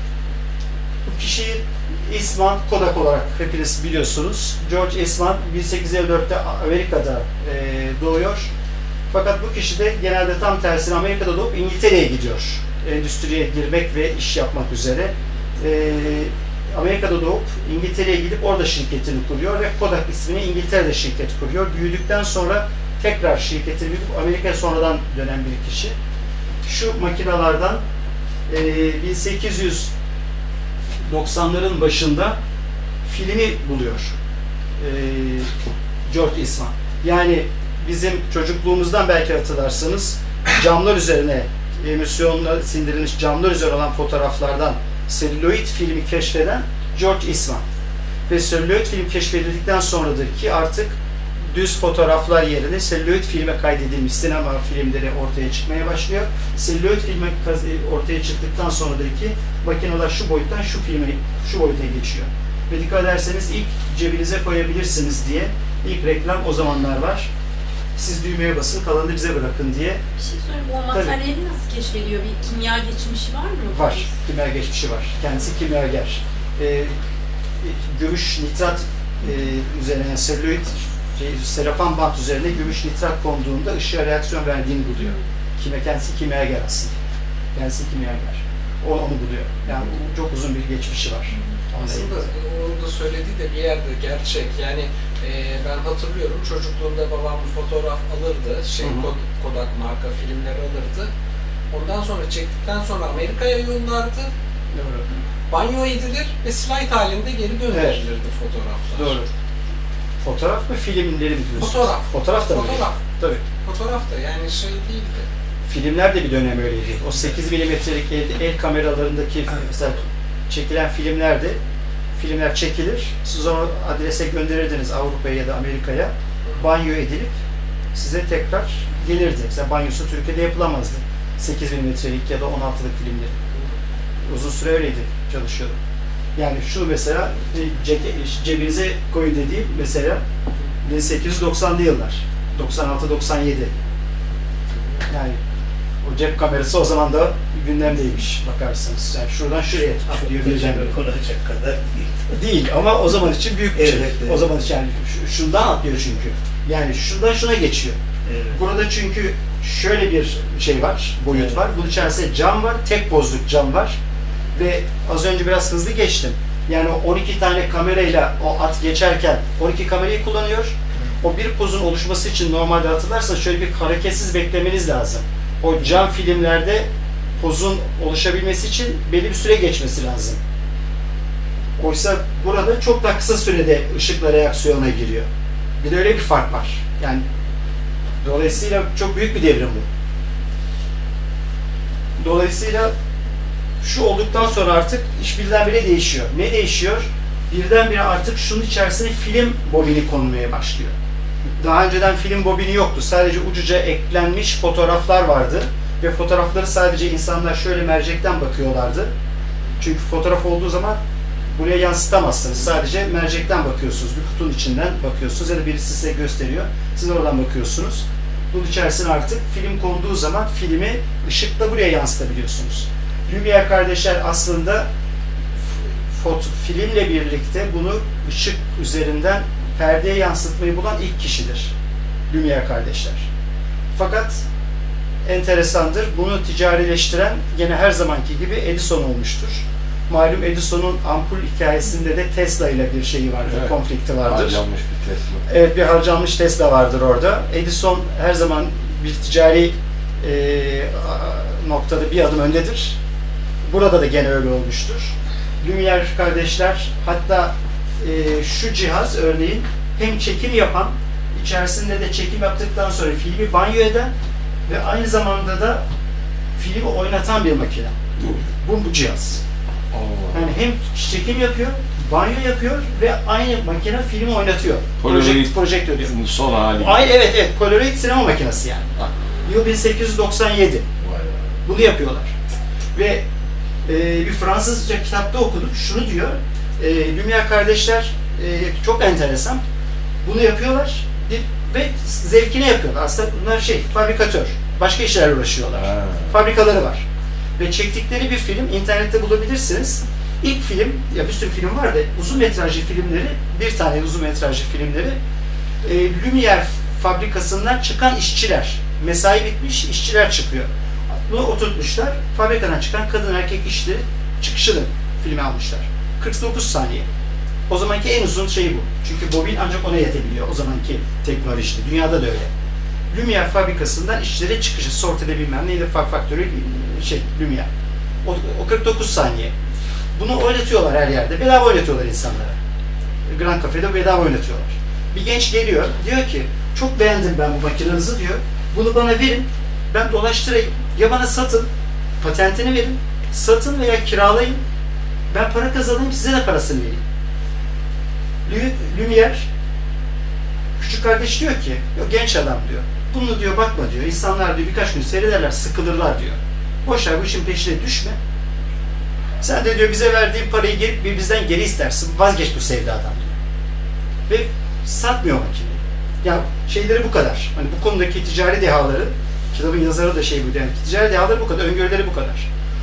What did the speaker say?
Bu kişiyi Eastman Kodak olarak hepiniz biliyorsunuz. George Eastman 1854'te Amerika'da e, doğuyor. Fakat bu kişi de genelde tam tersine Amerika'da doğup İngiltere'ye gidiyor. Endüstriye girmek ve iş yapmak üzere. E, Amerika'da doğup İngiltere'ye gidip orada şirketini kuruyor ve Kodak ismini İngiltere'de şirket kuruyor. Büyüdükten sonra tekrar şirketini büyütüp Amerika'ya sonradan dönen bir kişi. Şu makinalardan e, 1890'ların başında filmi buluyor e, George Eastman. Yani bizim çocukluğumuzdan belki hatırlarsınız camlar üzerine emisyonla sindirilmiş camlar üzerine olan fotoğraflardan selüloid filmi keşfeden George Eastman. Ve selüloid film keşfedildikten sonradır ki artık düz fotoğraflar yerine selüloid filme kaydedilmiş sinema filmleri ortaya çıkmaya başlıyor. Selüloid filme kaz- ortaya çıktıktan sonradır ki makineler şu boyuttan şu filme, şu boyuta geçiyor. Ve dikkat ederseniz ilk cebinize koyabilirsiniz diye ilk reklam o zamanlar var. Siz düğmeye basın, kalanı bize bırakın diye Bir şey söyleyeyim, bu materyali nasıl keşfediyor? Bir kimya geçmişi var mı? Var. Kimya geçmişi var. Kendisi kimyager. Ee, gümüş nitrat e, üzerine, yani selüloid, şey, selofan bant üzerine gümüş nitrat konduğunda ışığa reaksiyon verdiğini buluyor. Kime kendisi kimyager aslında. Kendisi kimyager. O onu buluyor. Yani çok uzun bir geçmişi var. Aslında onu da söylediği de bir yerde gerçek. Yani e, ben hatırlıyorum çocukluğumda babam bir fotoğraf alırdı. Şey Hı hı. Kod- Kodak marka filmler alırdı. Ondan sonra çektikten sonra Amerika'ya yollardı. Doğru. Banyo edilir ve slide halinde geri gönderilirdi fotoğraflar. Doğru. Fotoğraf mı filmleri mi diyorsun? Fotoğraf. Fotoğraf da mı? Fotoğraf. Tabii. Fotoğraf da yani şey değildi. Filmler de bir dönem öyleydi. O 8 milimetrelik el, el kameralarındaki mesela çekilen filmlerde filmler çekilir. Siz onu adrese gönderirdiniz Avrupa'ya ya da Amerika'ya. Banyo edilip size tekrar gelirdi. Mesela banyosu Türkiye'de yapılamazdı. 8 milimetrelik ya da 16'lık filmleri. Uzun süre öyleydi çalışıyordu. Yani şu mesela e, cebinize koyun dediğim mesela 1890'lı yıllar. 96-97. Yani o cep kamerası o zaman da gündemdeymiş bakarsanız. Yani şuradan şuraya atlıyor birden. Kadar değil. Değil ama o zaman için büyük bir şey. Evet, evet. O zaman için yani şu- şundan atlıyor çünkü. Yani şundan şuna geçiyor. Evet. Burada çünkü şöyle bir şey var, boyut Evet. var. Bunun içerisinde cam var, tek pozluk cam var. Ve az önce biraz hızlı geçtim. Yani o 12 tane kamerayla o at geçerken 12 kamerayı kullanıyor. O bir pozun oluşması için normalde hatırlarsanız şöyle bir hareketsiz beklemeniz lazım. O cam filmlerde pozun oluşabilmesi için belli bir süre geçmesi lazım. Oysa burada çok daha kısa sürede ışıkla reaksiyona giriyor. Bir de öyle bir fark var. Yani dolayısıyla çok büyük bir devrim bu. Dolayısıyla şu olduktan sonra artık iş birdenbire değişiyor. Ne değişiyor? Birdenbire artık şunun içerisine film bobini konulmaya başlıyor. Daha önceden film bobini yoktu. Sadece ucuca eklenmiş fotoğraflar vardı. Ve fotoğrafları sadece insanlar şöyle mercekten bakıyorlardı. Çünkü fotoğraf olduğu zaman buraya yansıtamazsınız. Sadece mercekten bakıyorsunuz. Bir kutunun içinden bakıyorsunuz ya da birisi size gösteriyor. Siz oradan bakıyorsunuz. Bunun içerisine artık film konduğu zaman filmi ışıkla buraya yansıtabiliyorsunuz. Lumière kardeşler aslında foto, filmle birlikte bunu ışık üzerinden perdeye yansıtmayı bulan ilk kişidir. Lumière kardeşler. Fakat enteresandır. Bunu ticarileştiren gene her zamanki gibi Edison olmuştur. Malum Edison'un ampul hikayesinde de Tesla ile bir şeyi vardır, Evet. konflikti vardır. Harcanmış bir Tesla. Evet bir harcanmış Tesla vardır orada. Edison her zaman bir ticari e, noktada bir adım öndedir. Burada da gene öyle olmuştur. Lumière kardeşler hatta e, şu cihaz örneğin hem çekim yapan, içerisinde de çekim yaptıktan sonra filmi banyo eden ve aynı zamanda da filmi oynatan bir makine. Bu, bu cihaz. Allah. Yani hem çekim yapıyor, banyo yapıyor ve aynı makine filmi oynatıyor. Polaroid. Projekt, projektör diyor. Son hali. Ay evet evet Polaroid sinema makinesi yani. Ah. Yıl 1897. Vay be. Bunu yapıyorlar. Ve e, bir Fransızca kitapta okudum. Şunu diyor. E, Lumière kardeşler e, çok enteresan. Bunu yapıyorlar ve zevkine yapıyorlar. Aslında bunlar şey fabrikatör. Başka işlerle uğraşıyorlar. Ha. Fabrikaları var. Ve çektikleri bir film internette bulabilirsiniz. İlk film, ya bir sürü film var da uzun metrajlı filmleri, bir tane uzun metrajlı filmleri e, Lumière fabrikasından çıkan işçiler. Mesai bitmiş, işçiler çıkıyor. Bunu oturtmuşlar. Fabrikadan çıkan kadın erkek işçileri çıkışını filme almışlar. 49 saniye. O zamanki en uzun şey bu. Çünkü bobin ancak ona yetebiliyor. O zamanki teknolojide. Dünyada da öyle. Lumière fabrikasından işçilere çıkışı, sortede bilmem neydi, fak faktörü şey, Lumière. O, o 49 saniye. Bunu oynatıyorlar her yerde. Bedava oynatıyorlar insanlara. Grand Cafe'de bedava oynatıyorlar. Bir genç geliyor, diyor ki çok beğendim ben bu makinenizi diyor. Bunu bana verin, ben dolaştırayım. Ya bana satın, patentini verin, satın veya kiralayın. Ben para kazanayım, size de parasını vereyim. Lumière küçük kardeş diyor ki, yok genç adam diyor. Bunu diyor bakma diyor. İnsanlar diyor birkaç gün seyrederler, sıkılırlar diyor. Boş ver bu işin peşine düşme. Sen de diyor bize verdiğin parayı gelip bir bizden geri istersin. Vazgeç bu sevdadan diyor. Ve satmıyor makineyi. Ya şeyleri bu kadar. Hani bu konudaki ticari dehaları, kitabın yazarı da şey bu yani ticari dehaları bu kadar, öngörüleri bu kadar.